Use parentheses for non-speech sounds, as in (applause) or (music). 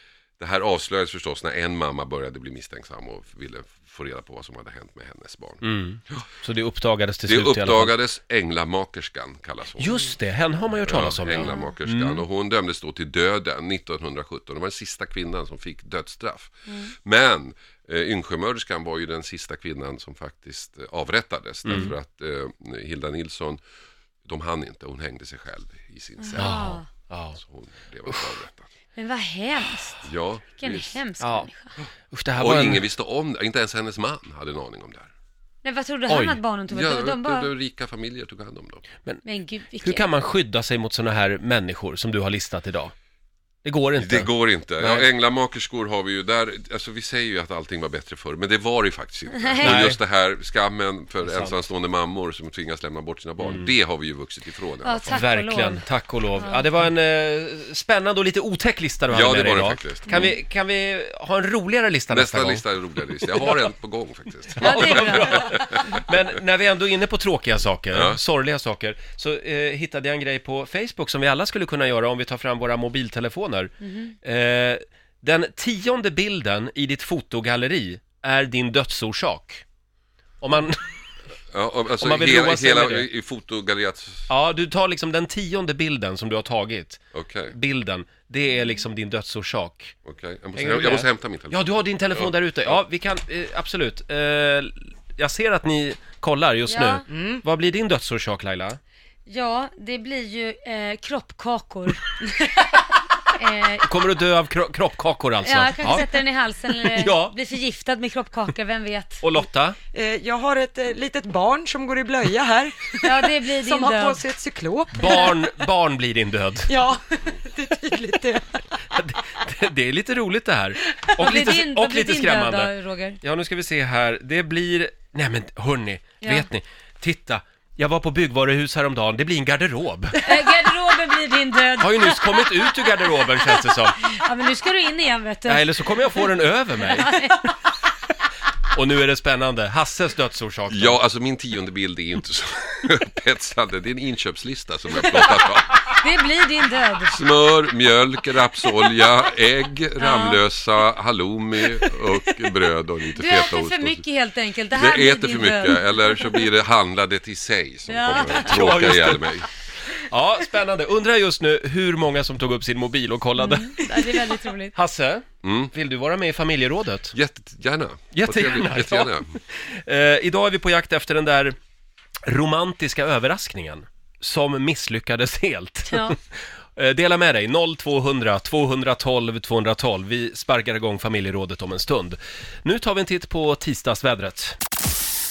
det här avslöjades förstås när en mamma började bli misstänksam och ville få reda på vad som hade hänt med hennes barn. Så det uppdagades till Det slut Mm. i alla fall. uppdagades Änglamakerskan kallas hon. Just det, Mm. henne har man ju hört talas om. Ja, Ja. Änglamakerskan. Och hon dömdes då till döden 1917. Det var den sista kvinnan som fick dödsstraff. Mm. Men eh, Yngsjömörskan var ju den sista kvinnan som faktiskt eh, avrättades. Mm. Därför att eh, Hilda Nilsson, de hann inte. Hon hängde sig själv i sin cell. Ja. Ja. Så hon blev inte avrättad. Men vad hemskt. Ja, Vilken visst. hemsk Ja. människa. Usch, det här var Och en... ingen visste om det. Inte ens hennes man hade en aning om det här. Nej, vad trodde Oj. han att barnen tog? Ja, Ja, de bara... de, de rika familjer tog hand om dem. Men gud, vilken... Hur kan man skydda sig mot sådana här människor som du har listat idag? Det går inte. Det går inte. Ja, Nej. änglamakerskor har vi ju där, alltså vi säger ju att allting var bättre förr, men det var det ju faktiskt inte. Nej. Och just det här skammen för sant. Mm. ensamstående mammor som tvingas lämna bort sina barn, det har vi ju vuxit ifrån. i Ja, alla fall. tack och Verkligen, lov. tack och lov. Ja, det var en eh, spännande och lite otäck lista du Ja, hade med det dig var det idag. faktiskt. Mm. Kan, vi, kan vi ha en roligare lista nästa, Nästa gång? lista är en roligare lista. Jag har en på gång (laughs) faktiskt. Ja, det är bra. Men när vi ändå är inne på tråkiga saker, Ja. sorgliga saker, så eh, hittade jag en grej på Facebook som vi alla skulle kunna göra om vi tar fram våra mobiltelefoner. Mhm. Eh, den tionde bilden i ditt fotogalleri är din dödsorsak. Om man, Ja, och alltså Om man vill hela, roa sig med hela det. i fotogalleriet, ja, du tar liksom den tionde bilden som du har tagit, okej, bilden, det är liksom din dödsorsak. okej. Hänger du Jag måste, med? jag måste hämta min telefon. Ja, du har din telefon Ja. där ute. Ja, vi kan, eh, absolut. Eh, jag ser att ni kollar just Ja. nu. Mm. Vad blir din dödsorsak Laila? Ja, det blir ju eh, (laughs) kroppkakor. eh, Kommer du dö av kro- kroppkakor alltså? ja, jag kanske sätter den i halsen eller Ja. blir förgiftad med kroppkaka, vem vet? Och Lotta? Eh, Jag har ett eh, litet barn som går i blöja här, Ja, det blir din som har på död. sig ett cyklop. Barn, barn blir din död. (laughs) Ja, (laughs) det är tydligt det. Det, det är lite roligt det här. Och Vad blir lite, din, vad och blir lite din skrämmande. död då, Roger? Ja, nu ska vi se här. Det blir... Nej men hörni, Ja. vet ni? Titta, jag var på byggvaruhus häromdagen. Det blir en garderob. Eh, garderoben blir din död. Har ju nyss kommit ut ur garderoben känns det som. Ja, men nu ska du in igen vet du. Ja, eller så kommer jag få den över mig. Och nu är det spännande. Hasses dödsorsak. då. Ja, alltså min tionde bild är inte så (laughs) upphetsande. Det är en inköpslista som jag plottat fram. Det blir din död. Smör, mjölk, rapsolja, ägg, Ramlösa, halloumi och bröd och lite Du fetaost. äter för alltså. och- mycket helt enkelt. Det här Jag blir äter för din mycket, död. eller så blir det handlandet i sig som Ja. kommer att Ja, tråka just det. ihjäl mig. ja, spännande. Undrar just nu hur många som tog upp sin mobil och kollade. Ja, det är väldigt roligt. Hasse, vill du vara med i familjerådet? Jättegärna. Jättegärna, Vad trevligt. Jättegärna. Eh, idag är vi på jakt efter den där romantiska överraskningen som misslyckades helt. Ja. Eh, Dela med dig, 0200 212 212. Vi sparkar igång familjerådet om en stund. Nu tar vi en titt på tisdagsvädret.